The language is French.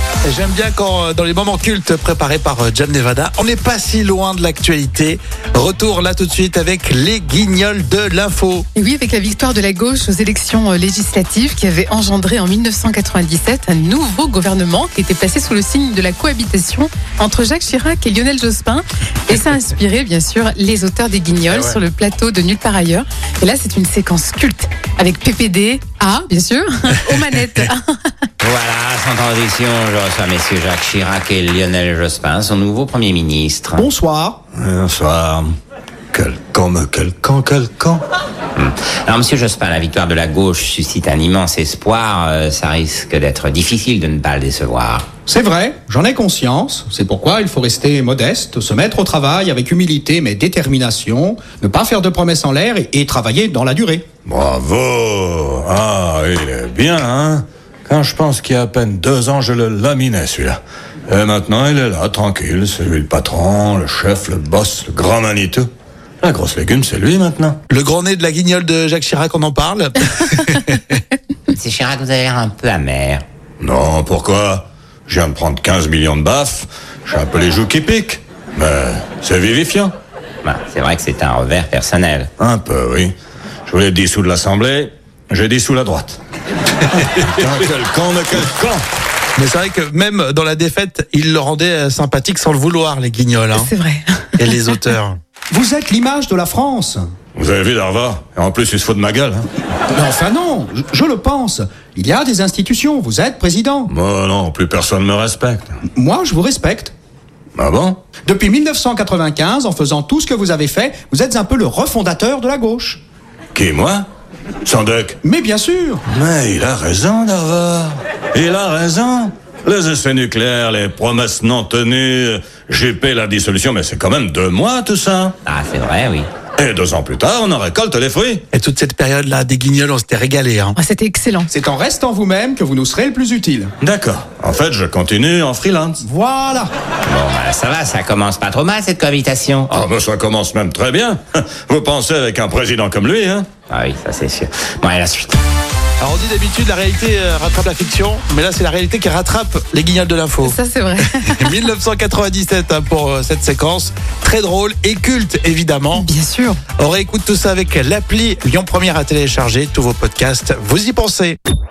J'aime bien quand euh, dans les moments cultes préparés par euh, Jam Nevada, on n'est pas si loin de l'actualité. Retour là tout de suite avec les guignols de l'info. Et oui, avec la victoire de la gauche aux élections euh, législatives qui avait engendré en 1997 un nouveau gouvernement qui était placé sous le signe de la cohabitation entre Jacques Chirac et Lionel Jospin. Et ça a inspiré, bien sûr, les auteurs des guignols Ah ouais. sur le plateau de Nulle part ailleurs. Et là, c'est une séquence culte avec PPD, A, bien sûr, aux manettes. Voilà, sans transition, je reçois messieurs Jacques Chirac et Lionel Jospin, son nouveau Premier ministre. Bonsoir. Bonsoir. Quel camp, me quel camp, quel camp. Alors, monsieur Jospin, la victoire de la gauche suscite un immense espoir. euh, ça risque d'être difficile de ne pas le décevoir. C'est vrai, j'en ai conscience. C'est pourquoi il faut rester modeste, se mettre au travail avec humilité mais détermination, ne pas faire de promesses en l'air et, et travailler dans la durée. Bravo Ah, il est bien, hein Quand je pense qu'il y a à peine deux ans, je le laminais, celui-là. Et maintenant, il est là, tranquille. C'est lui le patron, le chef, le boss, le grand Manitou. La grosse légume, c'est lui maintenant. Le grand nez de la guignol de Jacques Chirac, on en parle. Monsieur Chirac, vous avez l'air un peu amer. Non, pourquoi Je viens de prendre 15 millions de baffes. J'ai un peu les joues qui piquent. Mais c'est vivifiant. Bah, c'est vrai que c'est un revers personnel. Un peu, oui. Je voulais dissoudre l'Assemblée. J'ai dissous la droite. Putain, quel camp, mais quel camp Mais c'est vrai que même dans la défaite, il le rendait euh, sympathique sans le vouloir, les guignols. hein. C'est vrai. Et les auteurs. Vous êtes l'image de la France. Vous avez vu, Darva Et en plus, il se fout de ma gueule, hein Mais enfin non, je, je le pense. Il y a des institutions, vous êtes président. Moi, non, plus personne me respecte. Moi, je vous respecte. Ah bon Depuis 1995, en faisant tout ce que vous avez fait, vous êtes un peu le refondateur de la gauche. Qui, moi Sandek Mais bien sûr, Mais il a raison, Darva. Il a raison. Les essais nucléaires, les promesses non tenues, GP, la dissolution, mais c'est quand même deux mois, tout ça. Ah, c'est vrai, oui. Et deux ans plus tard, on en récolte les fruits. Et toute cette période-là, des guignols, on s'était régalé. Hein. Ah, C'était excellent. c'est en restant vous-même que vous nous serez le plus utile. D'accord. En fait, je continue en freelance. Voilà. Bon, bah, ça va, ça commence pas trop mal, cette cohabitation. Oh. Ah, ben ça commence même très bien. Vous pensez avec un président comme lui, hein Ah oui, ça c'est sûr. Bon, et la suite. Alors on dit d'habitude, la réalité euh, rattrape la fiction, mais là c'est la réalité qui rattrape les guignols de l'info. Ça, c'est vrai. 1997 hein, pour euh, cette séquence. Très drôle et culte, évidemment. Bien sûr. On réécoute tout ça avec l'appli Lyon Première à télécharger. Tous vos podcasts, vous y pensez.